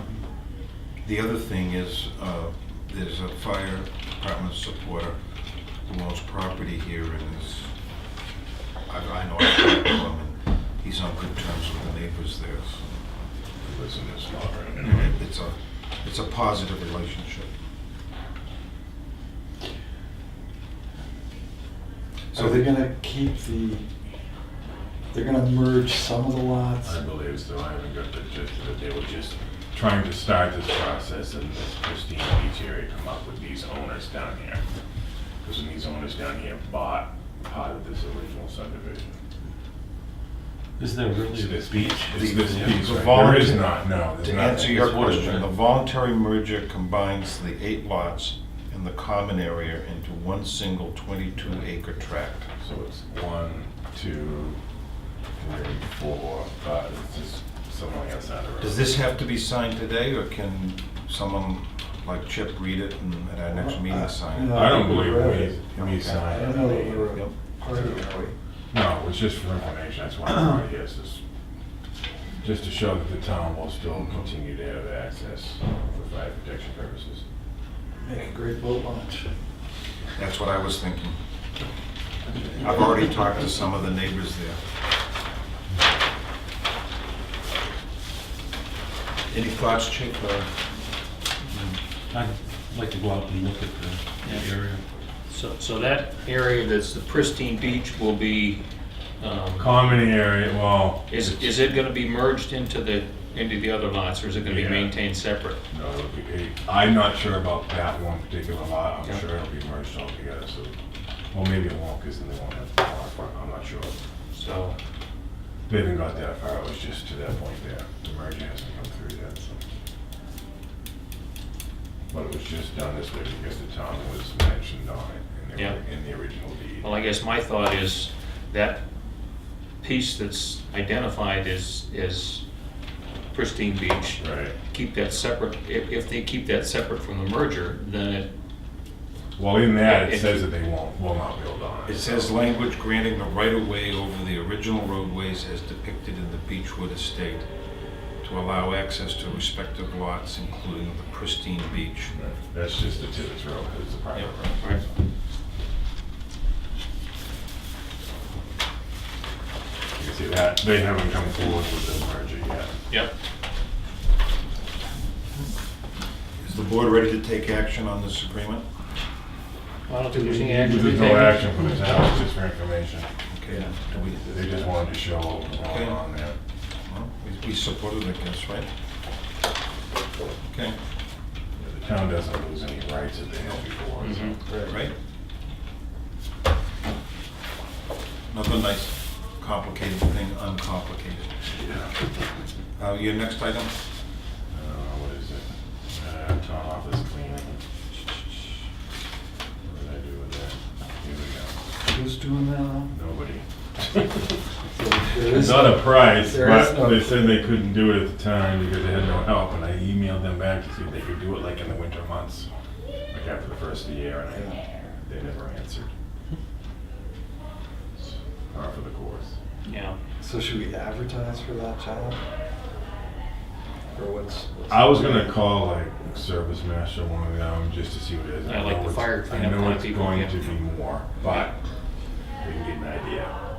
The other thing is, uh, there's a fire department supporter who owns property here and is, I I know, I've talked to him, and he's on good terms with the neighbors there. so he lives in this lot, right? Anyway, It's a, it's a positive relationship. So they're gonna keep the, they're gonna merge some of the lots? I believe so, I haven't got the gist of it, they were just trying to start this process and this Christine Beach area come up with these owners down here. Because when these owners down here bought part of this original subdivision. Is there Is this beach? The- Is this the- beach, the right? There voluntary- is not, no, there's To not. answer your it's one of question, them. the voluntary merger combines the eight lots in the common area into one single 22 acre tract. So it's one, two, three, four, five, it's just somewhere outside the road. Does this have to be signed today, or can someone like Chip read it and at our next meeting sign Uh, it? I don't believe Right. we, we I signed. don't know that we're Yep. a party, are we? No, it was just for information, that's why I'm right here, is just, just to show that the town will still continue to have access for fire protection purposes. Make a great boat launch. That's what I was thinking. I've already talked to some of the neighbors there. Any thoughts, Chip? or- I'd like to go out and look at the area. So, so that area that's the pristine beach will be, um, Common area, well. is, is it gonna be merged into the, into the other lots, or is it gonna be Yeah. maintained separate? No, it'll be, it- I'm not sure about that one particular lot, I'm Yeah. sure it'll be merged all together, so, well, maybe it won't, because then they won't have the lot, but I'm not sure. So, They haven't got that far, it was just to that point there, the merger hasn't come through yet, so. But it was just done this way because the town was mentioned on it in Yeah. the, in the original deed. well, I guess my thought is that piece that's identified is, is pristine beach. Right, Keep that separate, if, if they keep that separate from the merger, then it, well, in that, it It- says that they won't, will not build on it. It says language granting the right-of-way over the original roadways as depicted in the Beechwood Estate to allow access to respective lots, including the pristine beach. Right, That's just the Tibbetts Road, it's a private Yeah. road. You can see that, they haven't come forward with the merger yet. yep, Is the board ready to take action on this agreement? I don't think there's any action. There's no action from the town, it's just for information. Okay. do we- They just wanted to show what was going on there. well, we- We supported it, I guess, right? Okay, The town doesn't lose any rights that they held before. so. Mhm. right? Another nice complicated thing, uncomplicated. Yeah. Uh, Your next item? Uh, what is it? Uh, town office cleaning. What did I do with that? Here we Who's doing that now? go. Nobody. There It's is- not a price, There is but no- they said they couldn't do it at the time because they had no help, and I emailed them back to see if they could do it like in the winter months, like after the first of the year, and I, they never answered. Par for the course. Yeah. So should we advertise for that job? Or what's? what's- I was gonna call like service master one of them just to see what it is. I Yeah, like know the it's- fire cleanup I know kind of it's people, going yeah. to be more, but we can get an idea.